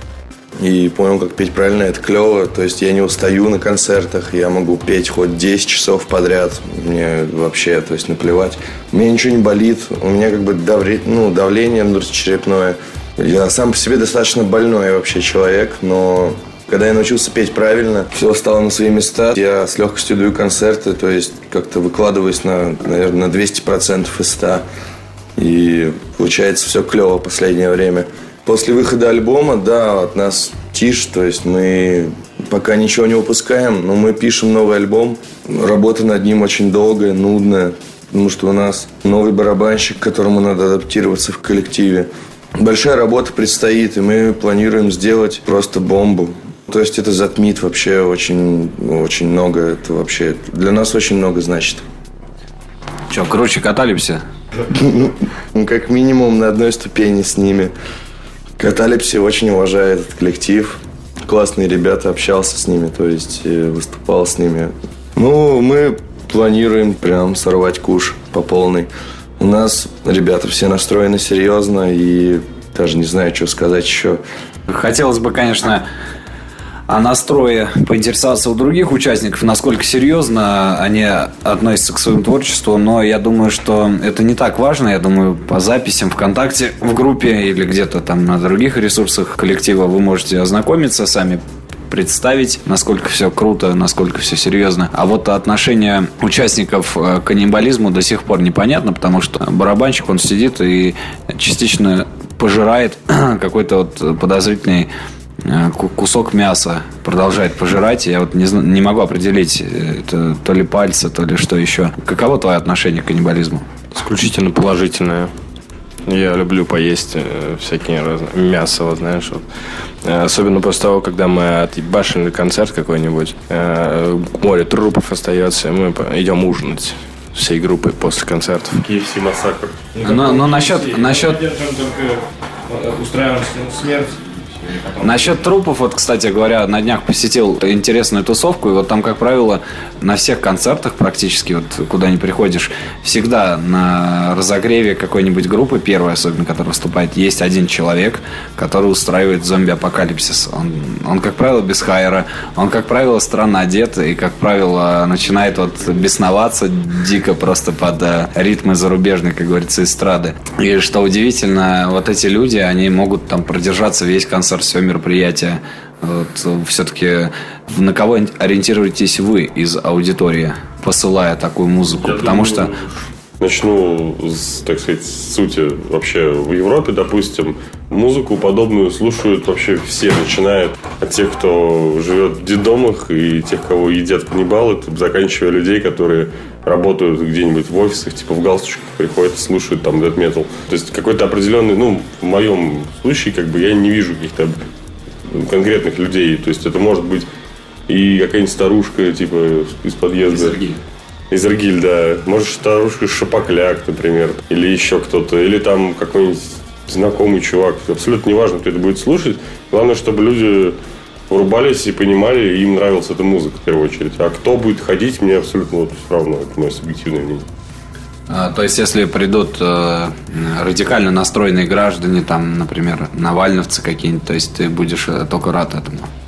И понял, как петь правильно, это клево. То есть я не устаю на концертах, я могу петь хоть 10 часов подряд. Мне вообще, то есть наплевать. У меня ничего не болит, у меня как бы давле, ну, давление внутричерепное. Я сам по себе достаточно больной вообще человек, но когда я научился петь правильно, все стало на свои места. Я с легкостью даю концерты, то есть как-то выкладываюсь на, наверное, на 200% из 100. И получается все клево в последнее время. После выхода альбома, да, от нас тишь, то есть мы пока ничего не выпускаем, но мы пишем новый альбом. Работа над ним очень долгая, нудная, потому что у нас новый барабанщик, к которому надо адаптироваться в коллективе. Большая работа предстоит, и мы планируем сделать просто бомбу. То есть это затмит вообще очень, очень много. Это вообще для нас очень много значит. Че, круче каталимся? Ну, как минимум на одной ступени с ними. Каталипси очень уважает этот коллектив. Классные ребята, общался с ними, то есть э, выступал с ними. Ну, мы планируем прям сорвать куш по полной. У нас ребята все настроены серьезно и даже не знаю, что сказать еще. Хотелось бы, конечно, о настрое поинтересоваться у других участников, насколько серьезно они относятся к своему творчеству, но я думаю, что это не так важно. Я думаю, по записям ВКонтакте в группе или где-то там на других ресурсах коллектива вы можете ознакомиться сами представить, насколько все круто, насколько все серьезно. А вот отношение участников к каннибализму до сих пор непонятно, потому что барабанщик, он сидит и частично пожирает какой-то вот подозрительный Э, кусок мяса продолжает пожирать. Я вот не, не могу определить, э, это то ли пальцы, то ли что еще. Каково твое отношение к каннибализму? Исключительно положительное. Я люблю поесть э, всякие разные мясо, вот, знаешь, вот. Э, Особенно после того, когда мы отъебашили концерт какой-нибудь, э, море трупов остается, и мы идем ужинать всей группой после концертов. KFC массакр. Но, но насчет, насчет, устраиваем смерть. Насчет трупов, вот, кстати говоря, на днях посетил интересную тусовку, и вот там, как правило, на всех концертах практически, вот куда ни приходишь, всегда на разогреве какой-нибудь группы, первой особенно, которая выступает, есть один человек, который устраивает зомби-апокалипсис. Он, он, как правило, без хайера, он, как правило, странно одет, и, как правило, начинает вот бесноваться дико просто под э, ритмы зарубежной, как говорится, эстрады. И что удивительно, вот эти люди, они могут там продержаться весь концерт, все мероприятие. Вот, все-таки на кого ориентируетесь вы из аудитории, посылая такую музыку? Я Потому думаю, что Начну, с, так сказать, с сути. Вообще в Европе, допустим, музыку подобную слушают вообще все, начиная от тех, кто живет в детдомах и тех, кого едят каннибалы, заканчивая людей, которые работают где-нибудь в офисах, типа в галстучках приходят слушают там дэт метал. То есть какой-то определенный, ну, в моем случае, как бы я не вижу каких-то конкретных людей. То есть это может быть и какая-нибудь старушка, типа, из подъезда. Изергиль, да. Может, старушка Шапокляк, например. Или еще кто-то. Или там какой-нибудь знакомый чувак. Абсолютно неважно, кто это будет слушать. Главное, чтобы люди врубались и понимали, и им нравилась эта музыка в первую очередь. А кто будет ходить, мне абсолютно вот все равно. Это мое субъективное мнение. А, То есть, если придут э, радикально настроенные граждане, там, например, навальновцы какие-нибудь, то есть ты будешь э, только рад этому.